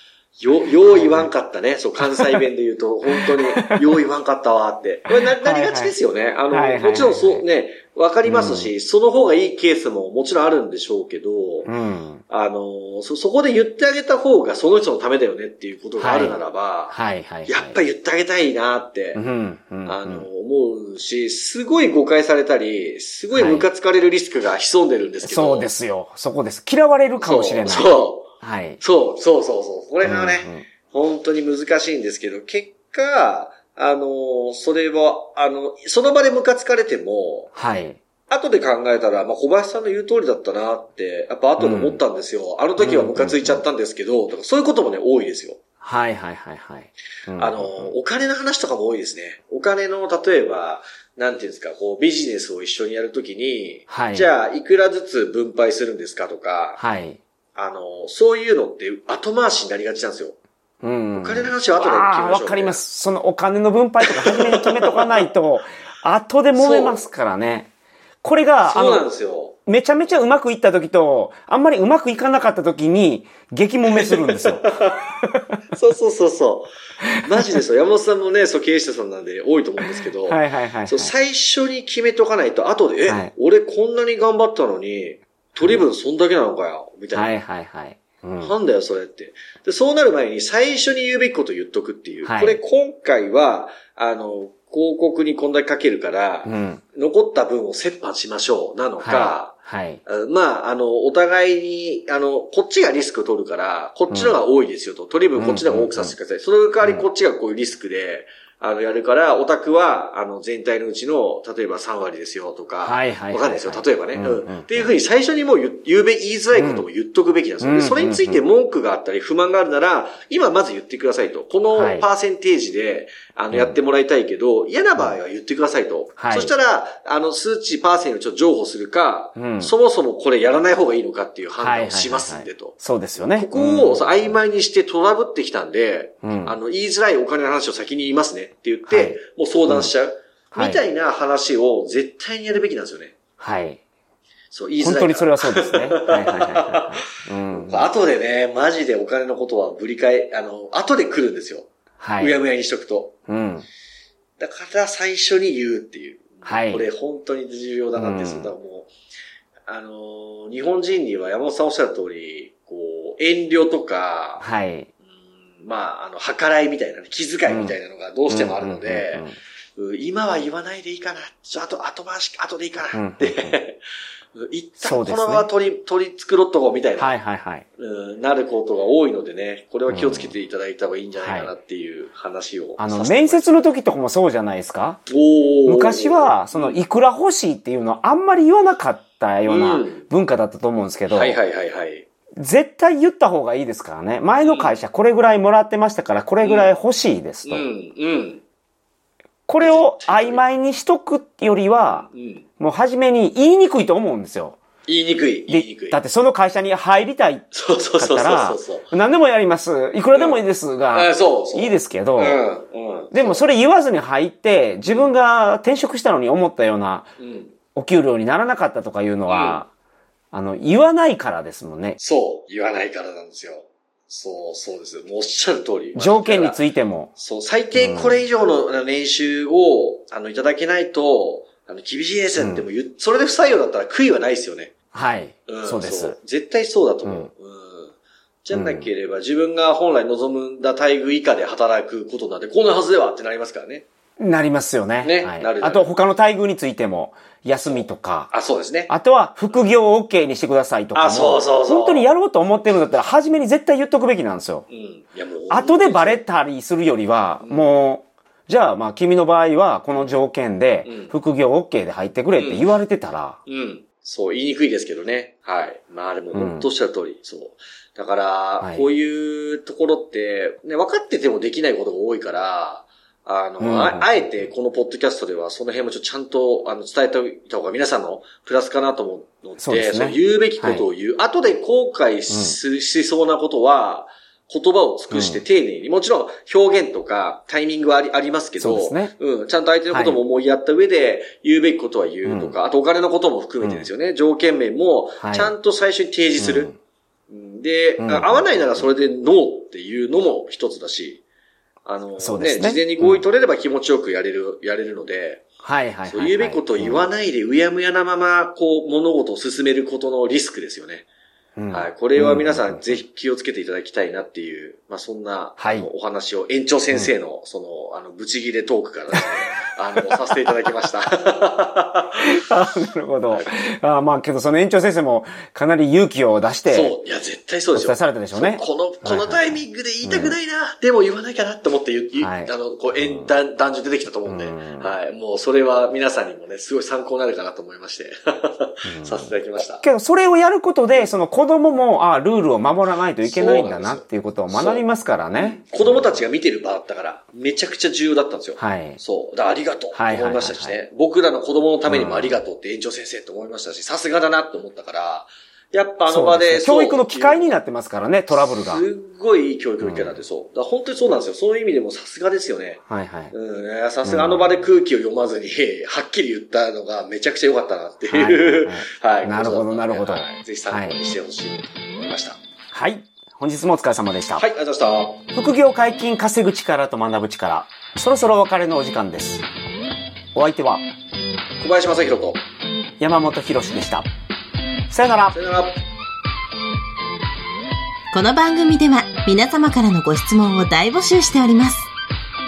よ、よう言わんかったね。そう、関西弁で言うと、 本当に、よう言わんかったわって。これな、なりがちですよね。あの、はいはいもちろんそうね、わかりますし、その方がいいケースももちろんあるんでしょうけど、うん。あの、そ、そこで言ってあげた方がその人のためだよねっていうことがあるならば、はいはいはい。やっぱり。言ってあげたいなって、うん。うんあの、、思うし、すごい誤解されたり、すごいムカつかれるリスクが潜んでるんですけど。そうですよ。そこです。嫌われるかもしれない。そうそはい。う。そう、そうそうそう。これがね、うんうん本当に難しいんですけど、結果、あの、それは、あの、その場でムカつかれても、はい。後で考えたら、まあ、小林さんの言う通りだったなって、やっぱ後で思ったんですよ。あの時はムカついちゃったんですけど、とかそういうこともね、多いですよ。はいはいはいはい。うんあの、お金の話とかも多いですね。お金の、例えば、なんていうんですか、こう、ビジネスを一緒にやるときに、はい。じあ。ゃあ、いくらずつ分配するんですかとか、はい。あの、そういうのって後回しになりがちなんですよ。うん。お金の話は後で決めましょうああ、わかりま。す。そのお金の分配とか初めに決めとかない と、後で揉めますからね。これが、あそうなんので、すよ。めちゃめちゃうまくいった時と、あんまりうまくいかなかった時に、激揉めするんです よ。そうそうそうそう。マジでそう。山本さんもね、そう、経営者さんなんで多いと思うんですけど、はいはいはい。そう、最初に決めとかないと、後で、え、はい俺こんなに頑張ったのに、取り分そんだけなのかよ、みたいな。はいはいはい。うんなんだよ、それって。で、そうなる前に最初に言うべきことを言っとくっていう。はいこれ今回は、あの、広告にこんだけかけるから、うん。残った分を折半しましょう、なのかは、い。はい。あまあ、あの、お互いに、あの、こっちがリスク取るから、こっちのが多いですよと。取り分こっちのが多くさせてください。その代わりこっちがこういうリスクで、あの、やるから、オタクは、あの、全体のうちの、例えば3割ですよとか、はいはいはいはいわかんないですよ。例えばね。ううんん、うんっていうふうに最初にもう言う言うべ、言いづらいことも言っとくべきなんですよ。うんでそれについて文句があったり、不満があるなら、今まず言ってくださいと。このはいパーセンテージで、あうんの、やってもらいたいけど、嫌な場合は言ってくださいと。はいそしたら、あの、数値、パーセンをちょっと譲歩するか、うんそもそもこれやらない方がいいのかっていう判断をしますんでと。そうですよね。ここをうんそう曖昧にしてトラブってきたんで、うんあの、言いづらいお金の話を先に言いますねって言って、はいもう相談しちゃう、はいみたいな話を絶対にやるべきなんですよね。はい。そう、言いづらいか本ら。当にそれはそうですね。はいはいはいは い。うん。後でね、マジでお金のことはぶり返、あの、後で来るんですよ。うはやい。むやにしとくと。うん。だから最初に言うっていう。はいこれ本当に重要だなって、うんそうだからもう、あのー、日本人には山本さんおっしゃる通り、こう、遠慮とか、はい。うんまあ、あの、計らいみたいなね、気遣いみたいなのがどうしてもあるのうでんうん、うん今は言わないでいいかな。ちょっと後回し、後でいいかうんうんうな。んって、うん一そう旦でこすのねまま取り、取り繕っとこうみたいな、はいはいはい。うんなることが多いのでね、これは気をつけていただいた方がいいんじゃないかなっていう話をあの、させても面らいます。接の時とかもそうじゃないですかおー昔は、その、いくら欲しいっていうのはあんまり言わなかったようなうん文化だったと思うんですけど、はいはいはいはい。絶対言った方がいいですからね。前の会社これぐらいもらってましたから、これぐらい欲しいですうと。ん、うん、これを曖昧にしとくよりは、うん。もう初めに言いにくいと思うんですよ。言いにくい、言いにくで、いだ。ってその会社に入りたいそうそうそうそうそう。何でもやります。いくらでもいいですあが、そうそう。いいですけどう、ん、うん。でもそれ言わずに入って、自分が転職したのに思ったようなうん、お給料にならなかったとかいうのは、あの、言わないからですもんね。そう、言わないからなんですよ。そう、そうですよ。もうおっしゃる通り。条件について。いても。そう、最低これ以上のあの年収を、あの、いただけないと、あの、厳しいですっても言う、それで不採用だったら悔いはないですよね。はい。うん、そうです。。絶対そうだと思う。うん。じゃなければ、自分が本来望んだ待遇以下で働くことなんて、こんなはずではってなりますからね。なりますよね。ねはいなるなるあと他の待遇についても、休みとか、あ、そうですね。あとは副業を OK にしてくださいとかも。あそうそうそう本当にやろうと思ってるんだったら、初めに絶対言っとくべきなんですよ。うん。いや、もう。後でバレたりするよりは、もう、じゃあまあ君の場合はこの条件でうん副業 OK で入ってくれって言われてたら、うん。そう、言いにくいですけどね。はい。まあでも、うん本当おっしゃる通り、そう。だかはらい、こういうところって、ね、分かっててもできないことが多いから、あの、うんああえてこのポッドキャストではその辺もちょっとちゃんとあの伝えておいた方が皆さんのプラスかなと思うので、そうですねの言うべきことを言う。後で後悔し,、しそうなことは、言葉を尽くして丁寧に、もちろん表現とかタイミングはありありますけど、そうですねうん、ちゃんと相手のことも思いやった上で、言うべきことは言うとか、あとお金のことも含めてですよね、条件面もはい、ちゃんと最初に提示する。うんで、うんあ合わないならそれでノーっていうのも一つだし、あの、そうですね事前に合意取れれば気持ちよくやれる、やれるので、はいはいはいはい、そう言うべきことを言わないで、うやむやなまま、こう、物事を進めることのリスクですよね。うんはい。これは皆さうんぜひ気をつけていただきたいなっていう、まあ、そんな、はい あのお話を、園長先生の、その、あの、ブチギレトークからですね、あの、させていただきました。あなるほど。ああまあけどその園長先生もかなり勇気を出してそう。いや、絶対そおうです伝よえ。されたでしょうね。そうこの、こはいはのいタイミングで言いたくないな、でも言わなきゃなって思って言う、言うはいあの、こう、えうんん、だん男女出てきたと思うんで、うんはい。もうそれは皆さんにもね、すごい参考になるかなと思いまして、う んさせていただきました。けどそれをやることで、その子供も、ああルールを守らないといけないんだなっていうことを学びますからね。子供たちが見てる場だったから、めちゃくちゃ重要だったんですよ。はい。そう。だからありがとうとはいはいはい思いましたしね。僕らの子供のためにもありがとうって園長先生と思いましたし、さすがだなって思ったから、やっぱあの場そうで、すねそう教育の機会になってますからね、トラブルが。すっごいいい教育の受け方で、そう。だから本当にそうなんですよ。そういう意味でもさすがですよね。はいはい。うんいや、さすがあの場で空気を読まずに、 はっきり言ったのがめちゃくちゃ良かったなっていう。はいはい はい。なるほどなるほどはいぜひ参考にしてほしいと思いました。はい、はい。本日もお疲れ様でした。ありがとうございました。副業解禁稼ぐ力と学ぶ力。そろそろお別れのお時間です。お相手は小林正宏と、山本博史でした。さよならさ。よなら。この番組では皆様からのご質問を大募集しております。